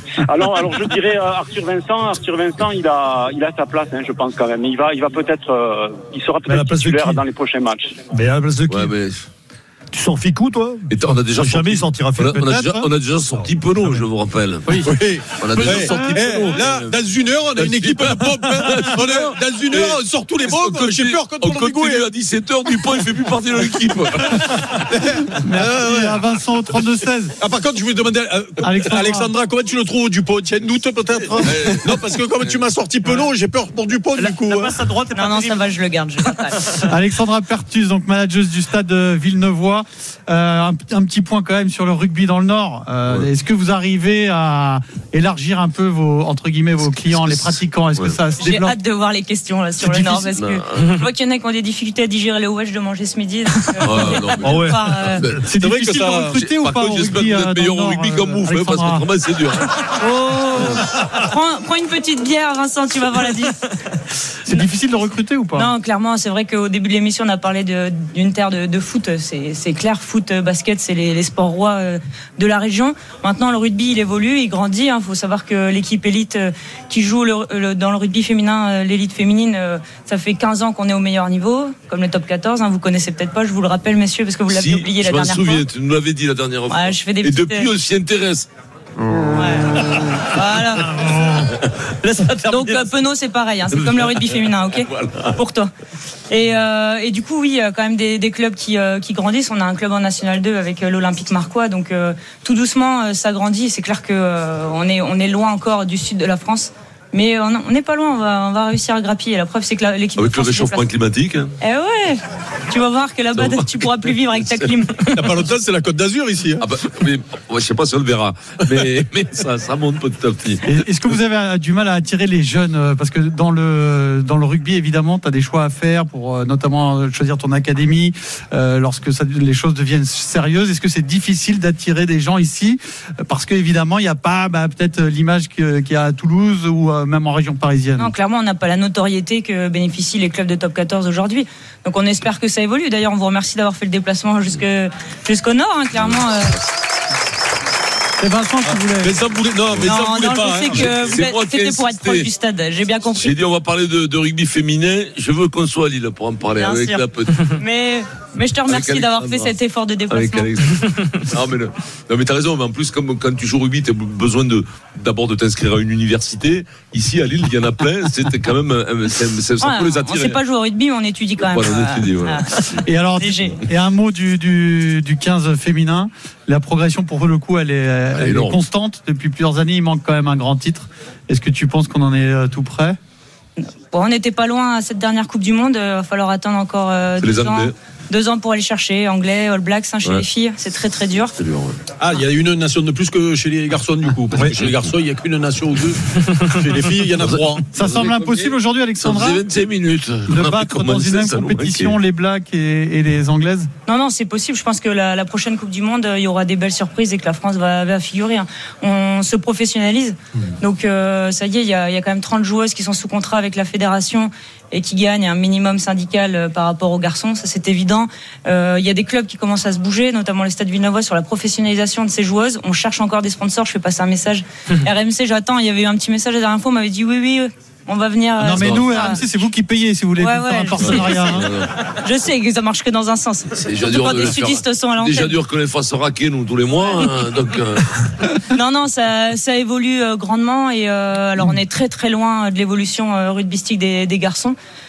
alors, alors je dirais euh, Arthur Vincent. Arthur Vincent, il a, il a sa place, hein, je pense quand même. Il va, il va peut-être, euh, il sera Mais à la peut-être place de titulaire qui dans les prochains matchs. Mais à la place de qui Ouais, mais. Tu s'en ficou, toi Et on a déjà Jamais il sorti, sortira on a, fait on a peut-être. hein. déjà, on a déjà sorti Penaud, je vous rappelle. Oui. Oui. On a déjà Ouais. sorti Eh, Penaud. là, dans une heure, on a une équipe de bombes. On a- dans une heure, on sort tous les bombes. J'ai peur quand on on hein. le continue à 17h, Dupont, il fait plus partie de l'équipe. Merci à Vincent au 32-16. Ah, par contre, je voulais demander, euh, Alexandra. Alexandra. comment tu le trouves, Dupont Tu as une doute peut-être Non, parce que comme tu m'as sorti Penaud, j'ai peur pour Dupont, La, du coup. la hein. passe à droite est Non, pas non, terrible. ça va, je le garde. Je le garde. Alexandra Pertus, donc manageuse du stade euh, Villeneuvois. Euh, un, p- un petit point quand même sur le rugby dans le Nord. Euh, Est-ce que vous arrivez à élargir un peu vos entre guillemets vos clients, les pratiquants Est-ce que Ouais. ça se J'ai développe hâte de voir les questions là, sur C'est le Nord parce difficile. que je vois qu'il y en a qui ont des difficultés à digérer le wesh de manger ce midi. donc, euh, Ah, non, mais- Ah ouais. par, euh, C'est C'est vrai que difficile ça- de recruter ou Par pas contre, au j'espère que rugby vous euh, êtes dans le meilleur au Nord, rugby qu'en euh, bouffe, hein, parce Alexandra qu'autrement, c'est dur. Oh prends, prends une petite bière, Vincent, tu vas voir la diff. C'est difficile de recruter ou pas Non, clairement, c'est vrai qu'au début de l'émission, on a parlé de- d'une terre de, de foot. C'est c'est clair, foot, euh, basket, c'est les, les sports rois euh, de la région. Maintenant, le rugby, il évolue, il grandit. Il faut savoir que l'équipe élite euh, qui joue le- le- dans le rugby féminin, euh, l'élite féminine, euh, ça fait 15 ans qu'on est au meilleur niveau, comme le top 14. hein. vous connaissez peut-être pas, je vous le rappelle, messieurs, parce que vous l'avez Si, oublié la je m'en dernière souviens, tu nous l'avais dit la dernière fois. fois. Ouais, je fais des Et petites, depuis, euh, on s'y intéresse. ouais. Voilà. Laisse-la Donc terminer. euh, Penaud, c'est pareil, hein, c'est comme le rugby féminin, ok Pour toi. Et, euh, et du coup, oui, euh, quand même des, des clubs qui, euh, qui grandissent. On a un club en National 2 avec euh, l'Olympique Marquois, donc euh, tout doucement, euh, ça grandit. C'est clair que euh, on est on est loin encore du sud de la France, mais euh, on on n'est pas loin. On va on va réussir à grappiller. La preuve, c'est que la- l'équipe de Avec le France se réchauffement climatique. hein. déplace. Eh ouais, tu vas voir que là-bas, Ça va. tu pourras plus vivre avec ta clim. Il n'y a pas longtemps, c'est la Côte d'Azur ici. hein. Ah bah, mais, ouais, je sais pas si on le verra. Mais, mais ça, ça monte petit à petit. Et- Est-ce que vous avez euh, du mal à attirer les jeunes euh, Parce que dans le, dans le rugby, évidemment, tu as des choix à faire pour euh, notamment euh, choisir ton académie euh, lorsque ça- les choses deviennent sérieuses. Est-ce que c'est difficile d'attirer des gens ici Euh, Parce qu'évidemment, il n'y a pas bah, peut-être euh, l'image que- qu'il y a à Toulouse ou euh, même en région parisienne. Non, clairement, on n'a pas la notoriété que bénéficient les clubs de top 14 aujourd'hui. Donc on espère que ça évolue. D'ailleurs, on vous remercie d'avoir fait le déplacement jusque- jusqu'au nord, hein, clairement. euh. C'est Vincent qui voulait. Mais ça, vous voulez, non, mais ça, vous Non, voulez non, pas. je sais hein. que C'est moi vous- qui ai c'était pour être insisté. proche du stade, j'ai bien compris. J'ai dit, on va parler de, de rugby féminin. Je veux qu'on soit à Lille pour en parler Bien avec sûr. la petite. Mais, mais je te remercie Avec d'avoir fait Alexandra. cet effort de Avec déplacement. Alex. non, mais, le- non, mais t'as raison. Mais en plus, comme quand tu joues au rugby, t'as besoin de, d'abord de t'inscrire à une université. Ici, à Lille, il y en a plein. C'était quand même, euh, c'est- c'est- ça Ouais, peut les on ne attirer. sait pas jouer au rugby, mais on étudie quand même. Ah. Voilà, on étudie, voilà. Et alors, Léger. et un mot du, du, du 15 féminin. La progression, pour le coup, elle est, elle est énorme. constante. Depuis plusieurs années, il manque quand même un grand titre. Est-ce que tu penses qu'on en est euh, tout près Bon, on n'était pas loin à cette dernière Coupe du Monde. Il va falloir attendre encore euh, C'est les deux, ans, Anglais. deux ans pour aller chercher. Anglais, All Blacks hein, chez Ouais. les filles, c'est très très dur. C'est dur, ouais. Ah, il y a une nation de plus que chez les garçons, du coup. Parce que chez les garçons, il n'y a qu'une nation ou deux. chez les filles, il y en a trois. Ça semble impossible aujourd'hui, Ça Alexandra, faisait 25 minutes. On a de fait battre comment dans c'est, une même ça nous manquait. compétition les Blacks et, et les Anglaises. Non, non, c'est possible. Je pense que la, la prochaine Coupe du Monde, euh, il y aura des belles surprises et que la France va, va figurer. hein. On se professionnalise. Hmm. Donc, euh, ça y est, il y, a, il y a quand même 30 joueuses qui sont sous contrat avec la fédération et qui gagnent un minimum syndical euh, par rapport aux garçons. Ça, c'est évident. Euh, il y a des clubs qui commencent à se bouger, notamment le Stade Villeneuve sur la professionnalisation de ces joueuses. On cherche encore des sponsors. Je fais passer un message. Hmm. RMC, j'attends. Il y avait eu un petit message la dernière fois. On m'avait dit oui, oui, euh, on va venir. Ah euh, non, mais sponsor. nous, RMC, c'est vous qui payez si vous voulez Ouais, faire ouais, un je partenariat. hein. Ah, Je sais que ça marche que dans un sens. déjà Surtout dur quand de des le faire. sudistes sont à l'antenne. Déjà dur qu'on les fasse raquer, nous, tous les mois. hein, donc, euh, Non, non, ça, ça évolue euh, grandement et euh, alors on est très très loin de l'évolution euh, rugbystique des, des garçons.